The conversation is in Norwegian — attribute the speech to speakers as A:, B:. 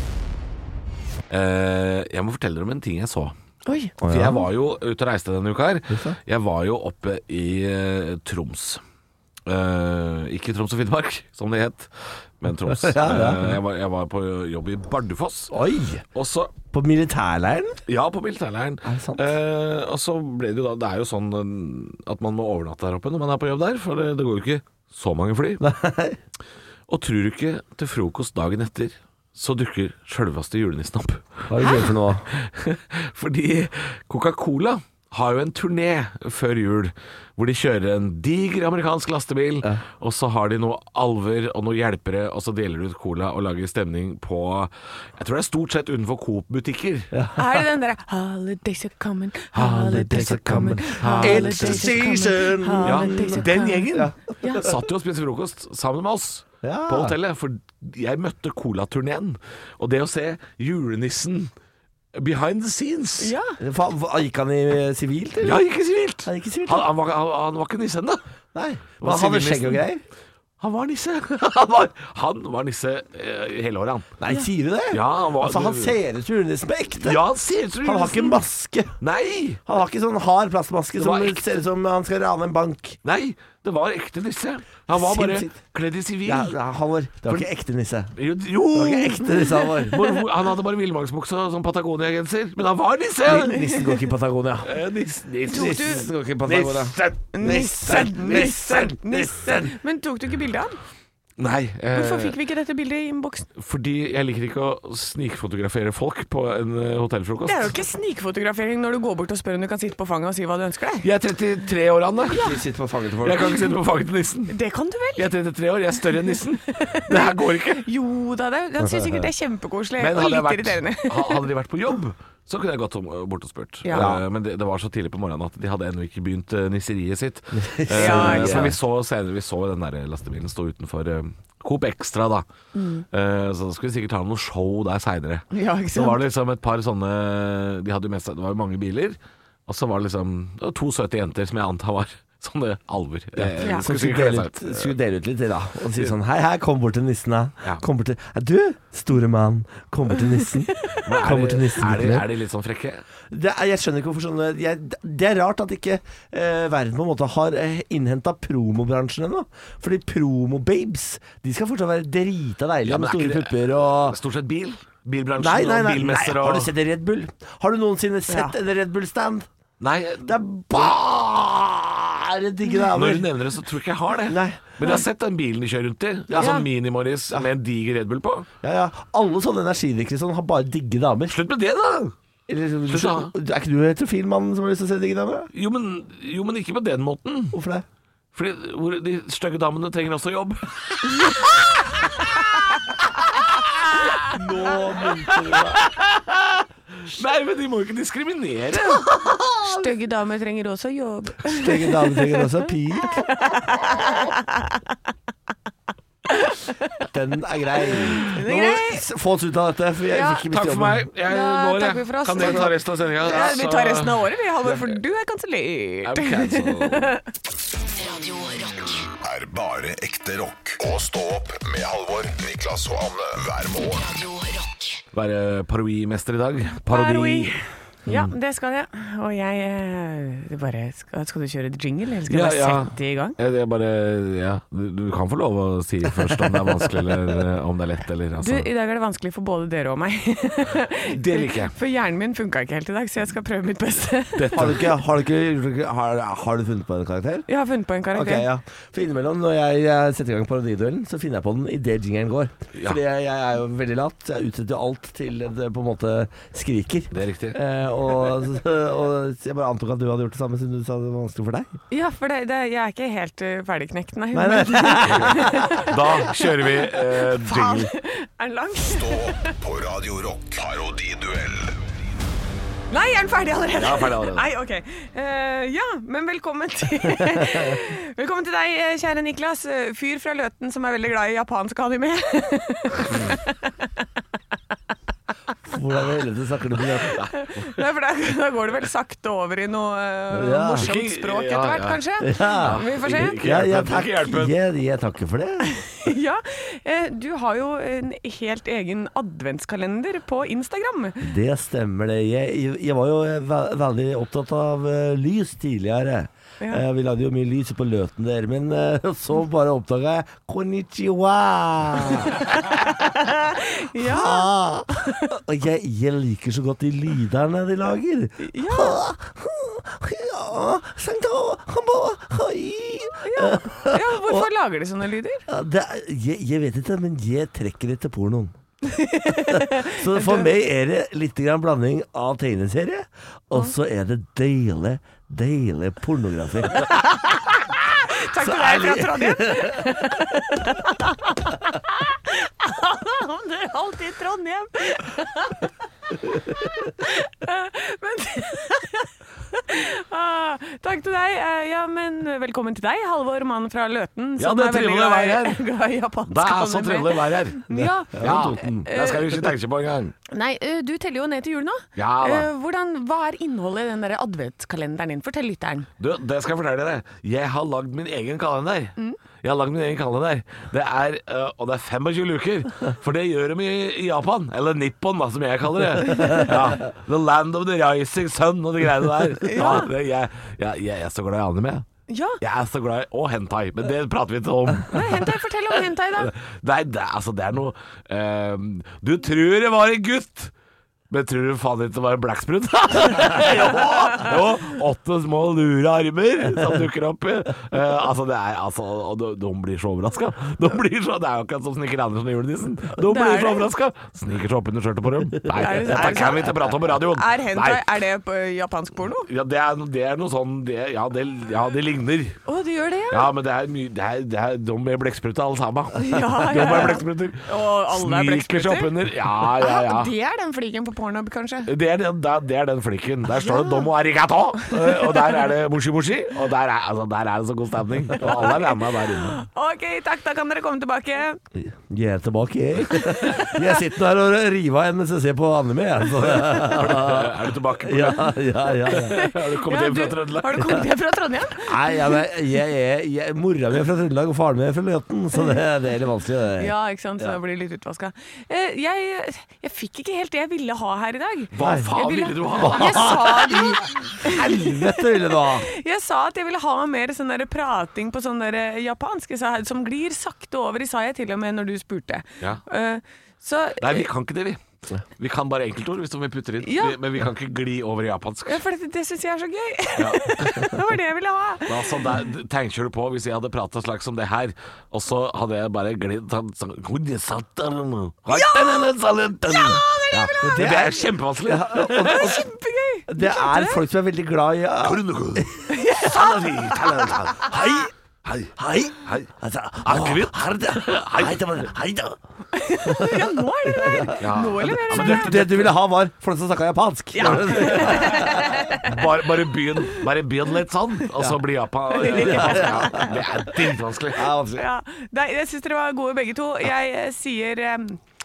A: Eh, jeg må fortelle dere om en ting jeg så.
B: Oi.
A: For jeg var jo ute og reiste denne uka her. Jeg var jo oppe i eh, Troms. Eh, ikke Troms og Finnmark, som det het, men Troms.
C: ja.
A: Eh, jeg, var, jeg var på jobb i Bardufoss.
C: Oi!
A: Og så
C: På militærleiren?
A: Ja, på militærleiren.
C: Er det sant?
A: Eh, og så ble det jo da Det er jo sånn eh, at man må overnatte der oppe når man er på jobb der, for det, det går jo ikke så mange fly.
C: Nei.
A: Og tror du ikke til frokost dagen etter så dukker sjølveste julenissen opp.
C: Hva er det gøy for noe?
A: Fordi Coca-Cola har jo en turné før jul hvor de kjører en diger amerikansk lastebil, og så har de noe alver og noe hjelpere, og så deler de ut cola og lager stemning på Jeg tror det er stort sett utenfor Coop-butikker.
B: Er det den derre Holidays are coming, holidays are coming, holidays are coming,
A: Ja,
B: holidays are
A: den
B: coming.
A: gjengen satt jo og spiste frokost sammen med oss
C: Ja.
A: på hotellet. For jeg møtte Cola-turneen, og det å se julenissen behind the scenes
B: Ja.
C: Fa- hva- Gikk han i eh, sivilt, eller?
A: Ja, ikke sivilt!
C: Han gikk i sivilt.
A: Han, han, var, han, han var ikke nisse ennå.
C: Nei.
A: Hva
C: Hva, han hadde
A: sivilisten?
C: skjegg og greier?
A: Han var nisse. Han var, han var nisse eh, hele året, han.
C: Nei, sier du det?
A: Ja, han var-
C: altså, han ser ut som julenissen på ekte.
A: Ja, han ser ut som
C: Han har ikke
A: julenissen.
C: maske.
A: Nei!
C: Han har ikke sånn hard plastmaske
A: Det
C: som
A: var ekte.
C: ser ut som han skal rane en bank.
A: Nei, det var ekte nisse. Han var bare
C: Sinnssykt.
A: kledd i sivil.
C: Ja, ja, Halvor, det var ikke ekte nisse.
A: Jo! jo.
C: Det var ikke ekte nisse, Halvor.
A: Hvor- hvor- Han hadde bare villmarksbukse og sånn Patagonia-genser, men han var nisse!
C: Nissen går ikke i Patagonia.
A: Eh, Nisse, nisse,
B: Tok du-
C: Nissen går ikke i Patagonia.
A: Nissen, nissen, nissen!
B: Men tok du ikke bilde av den?
A: Nei, eh,
B: Hvorfor fikk vi ikke dette bildet i innboksen?
A: fordi jeg liker ikke å snikfotografere folk på en eh, hotellfrokost.
B: Det er jo ikke snikfotografering når du går bort og spør om du kan sitte på fanget og si hva du ønsker deg.
A: Jeg er 33 år, Anne.
C: Vi sitter på fanget til
A: Jeg
C: folk.
A: kan ikke sitte på fanget til nissen.
B: Det kan du vel?
A: Jeg er 33 år, jeg er større enn nissen. Det her går ikke.
B: Jo da, det, han syns sikkert det er kjempekoselig
A: Men
B: og
A: hadde, jeg
B: litt irriterende.
A: vært, ha- hadde de vært på jobb, så kunne jeg gått om, bort og spurt.
B: Ja.
A: Eh, Men det, det var så tidlig på morgenen at de hadde ennå ikke begynt eh, nisseriet sitt. Eh,
B: Ja, ikke
A: så
B: sant.
A: vi så senere vi så den der lastebilen stå utenfor eh, Coop Extra, da. Eh, så da skulle vi sikkert ha noe show der seinere.
B: Mm. Ja, ikke
A: Så var
B: sant?
A: det liksom et par sånne De hadde jo med seg Det var jo mange biler Og så var det liksom det var To søte jenter som jeg antar var Sånne alver Eh,
B: Ja.
C: Som skulle
A: Skulle sikkert kle
C: dele,
A: seg
C: ut,
A: ut
C: skulle dele ut litt, da. Og si sånn Hei, hei, kom bort til nissen, da.
A: Ja.
C: Kom bort til «Hei, Du, store mann. Kom bort til nissen. Kom bort til nissen.
A: er, de,
C: gutten min.»
A: er de litt sånn frekke?
C: Det er, jeg skjønner ikke hvorfor sånne jeg, Det er rart at ikke eh, verden på en måte har eh, innhenta promobransjen ennå. Fordi promobabes, de skal fortsatt være drita deilige
A: Ja, men
C: med
A: er
C: store
A: ikke det-
C: pupper og
A: Stort sett bil Bilbransjen
C: Nei, nei, nei.
A: og
C: nei.
A: bilmesser
C: Har du
A: og
C: sett en Red Bull? Har du noensinne sett en Red Bull-stand?
A: Nei,
C: Det er bare digge
A: når du
C: damer.
A: nevner det så tror jeg ikke jeg har det
C: Nei.
A: Men jeg har sett den bilen de kjører rundt i Det
C: Ja.
A: er sånn mini-morris med en diger Red Bull på
C: Ja, ja. Alle sånne energidrikkere sånn, har bare digge damer.
A: Slutt med det da
C: Eller, liksom,
A: Slutt, da.
C: er ikke du heterofil mann som har lyst til å se digge damer? da?
A: Jo, men, jo, men ikke på den måten
C: Hvorfor det?
A: Fordi hvor, de stygge damene trenger også jobb
C: Nå munter du deg.
A: Nei, men de må jo ikke diskriminere
B: Stygge damer trenger også jobb.
C: Stygge damer trenger også pik. Den er grei. Nå må vi s- få oss ut av dette, for jeg
B: Ja.
C: fikk ikke
A: Takk
C: miste
A: for
C: jobben.
A: meg. Jeg
B: Ja,
A: går,
B: takk
A: jeg.
B: for oss.
A: Kan dere ta resten av sendinga?
B: Ja, vi tar
A: Altså-
B: resten av året, vi, Halvor, for du er kansellert.
D: Radio Rock.
E: Er bare ekte rock. Og stå opp med Halvor, Niklas og Anne hver morgen.
D: Radio Rock.
A: Være parodimester i dag. Parodi.
B: Parodi. Ja, det skal jeg. Og jeg eh, det bare Skal, skal du kjøre jingle, eller skal
A: Ja,
B: jeg bare
A: ja.
B: sette i gang?
A: Jeg, jeg bare, ja, du, du kan få lov å si først om det er vanskelig eller eh, om det er lett. Eller,
B: Du,
A: altså.
B: I dag er det vanskelig for både dere og meg.
A: Det liker jeg.
B: For hjernen min funka ikke helt i dag, så jeg skal prøve mitt beste.
C: Har du, ikke, har, du ikke, har, har du funnet på en karakter?
B: Jeg har funnet på en karakter.
C: Ok, ja. For innimellom når jeg eh, setter i gang parodiduellen, så finner jeg på den idet jingeren går.
A: Ja.
C: Fordi jeg, jeg er jo veldig lat. så Jeg utsetter jo alt til det på en måte skriker.
A: Det er riktig.
C: Eh, og, og jeg bare antok at du hadde gjort det samme siden du sa det var vanskelig for deg.
B: Ja, for det, det, jeg er ikke helt uh, ferdigknekt, nei.
C: Nei,
B: Men
C: nei.
A: Da kjører vi eh,
B: faen,
A: jingle.
B: er den lang?
E: Stå opp på Radio Rock. Parodiduell.
B: Nei, er den ferdig allerede?
A: Ja, ferdig allerede.
B: Nei, ok. Eh, ja, men velkommen til Velkommen til deg, eh, kjære Niklas. Eh, Fyr fra Løten som er veldig glad i japansk anime.
C: Hvordan i helvete snakker du om det?
B: Nei, for da, da går det vel sakte over i noe eh,
C: Ja.
B: morsomt språk etter
A: Ja,
B: hvert,
A: ja.
B: kanskje?
C: Ja.
B: Vi får se.
A: Ikke
C: Ja, ja,
A: hjelpen,
C: takk.
A: ikke hjelpen.
C: Jeg, jeg takker for det.
B: Ja, eh, du har jo en helt egen adventskalender på Instagram.
C: Det stemmer det. Jeg, jeg var jo ve- veldig opptatt av eh, lys tidligere.
B: Ja.
C: Eh, vi lagde jo mye lys på løten der, men eh, så bare oppdaga jeg konnichiwa!
B: Ja,
C: Ah. Og jeg, jeg liker så godt de lyderne de lager.
B: ja.
C: Ja, Sanktho, Hambo, Hai.
B: ja hvorfor lager de sånne lyder?
C: Ja, det er, jeg, jeg vet ikke, men jeg trekker etter pornoen. så for meg er det litt grann blanding av tegneserie, og så er det deilig, deilig pornografi.
B: Takk til deg fra Trondheim. Det er alltid Trondheim. Men ah, Takk til deg. Eh, Ja, men velkommen til deg, Halvor, mann fra Løten.
A: Ja,
B: som
A: det er
B: er veldig
A: trivelig å
B: glad i-
A: være her.
B: Glad i japansk
A: Det er så
B: anime.
A: trivelig vær her.
B: Ja.
A: Ja, det skal vi ikke tenke på engang.
B: Nei, ø, du teller jo ned til jul nå.
A: Ja da.
B: Ø, Hvordan, hva er innholdet i den der adventskalenderen din? Fortell lytteren.
A: Du, det skal jeg fortelle dere. Jeg har lagd min egen kalender. Jeg har lagd min egen kalender. Det er, øh, og det er 25 luker. For det gjør de i, i Japan. Eller Nippon, da, som jeg kaller det. Ja. The land of the rising sun og de greiene der. Ja, det, jeg, jeg, jeg er så glad i anime.
B: Ja,
A: Jeg er så glad i Og hentai, men det prater vi ikke om.
B: Nei, hentai, fortell om hentai, da.
A: Nei, det, er- altså, det er noe ehm, Du tror det var en gutt, men tror du faen ikke det var en blekksprut? jo, jo! Åtte små lure armer som dukker opp. Eh, altså, det er altså Og de, de blir så overraska. De blir så, det er jo akkurat som Snekker Andersen og julenissen. De blir
B: er
A: så
B: det.
A: overraska. Sniker seg opp under skjørtet på dem. Nei,
B: Er det- er
A: dette
B: det
A: kan
B: sånn?
A: vi ikke prate om på radioen.
B: Er hentai
A: Nei.
B: er det på japansk porno?
A: Ja, det er, det er noe sånn det, ja, det, ja, det ligner.
B: Å, du gjør det, ja?
A: Ja, men det er mye det er, det er, De er blekkspruter alle sammen.
B: ja,
A: De er
B: ja.
A: blekkspruter.
B: Og alle er
A: Sniker seg
B: blekkspruter?
A: oppunder. Ja, ja,
B: Ah,
A: ja.
B: Det er den fliken på pornhub, kanskje?
A: Det er, den, det er- det er den flikken. Der står det 'domo arigato', eh, og der er det 'moshi moshi'. Og der er, altså, der er det så god stemning. Og alle er med der inne.
B: OK, takk, da kan dere komme tilbake.
C: Jeg er tilbake, jeg. Jeg sitter der og river av en mens jeg ser på anime. jeg, så-
A: Er du tilbake på
C: Ja,
A: det?
C: ja, ja. ja.
A: Har du kommet
B: Ja, du,
A: hjem
B: har
A: fra
B: du
A: Trøndelag?
B: kommet hjem fra Trondheim?
C: Nei, ja, men jeg er jeg, Mora mi er fra Trøndelag, og faren min er fra Løten, så det, det er litt vanskelig. Det.
B: Ja, ikke sant, så da blir det litt utvaska. Jeg, jeg fikk ikke helt det jeg ville ha her i dag.
A: Hva
B: Jeg
A: faen ville du ha?
B: Jeg sa det jo.
C: Helvete ville du ha!
B: Jeg sa at jeg ville ha mer sånn der prating på sånn der japansk jeg sa, som glir sakte over i, sa jeg til og med når du spurte.
A: Ja.
B: Eh, så
A: Nei, vi kan ikke det, vi. Vi kan bare enkeltord hvis vi putter inn.
B: Ja.
A: Vi, men vi kan ikke gli over i japansk.
B: ja, for det, det syns jeg er så gøy.
A: Ja.
B: det var det jeg ville ha.
A: Men altså, der, tenker du på hvis jeg hadde prata slags som det her, og så hadde jeg bare glidd sånn sånn, Ja! Det er kjempevanskelig.
C: Ja, og, og,
B: Kjempegøy!
C: det er folk som er veldig glad i Hei! Hei! Hei! Hei! Altså,
A: Akevitt.
C: Hei! Hei! Hei! Hei! da.
B: Ja, nå er det der! Nå leverer
C: Men
B: jeg
C: det,
B: der.
C: det du ville ha, var folk som snakka japansk.
A: Bare, bare, begynn, bare begynn litt sånn, og så blir Japan japansk. Ja, det er dritvanskelig.
C: Ja, vanskelig.
B: Ja. Nei, jeg syns dere var gode begge to. Jeg eh, sier em,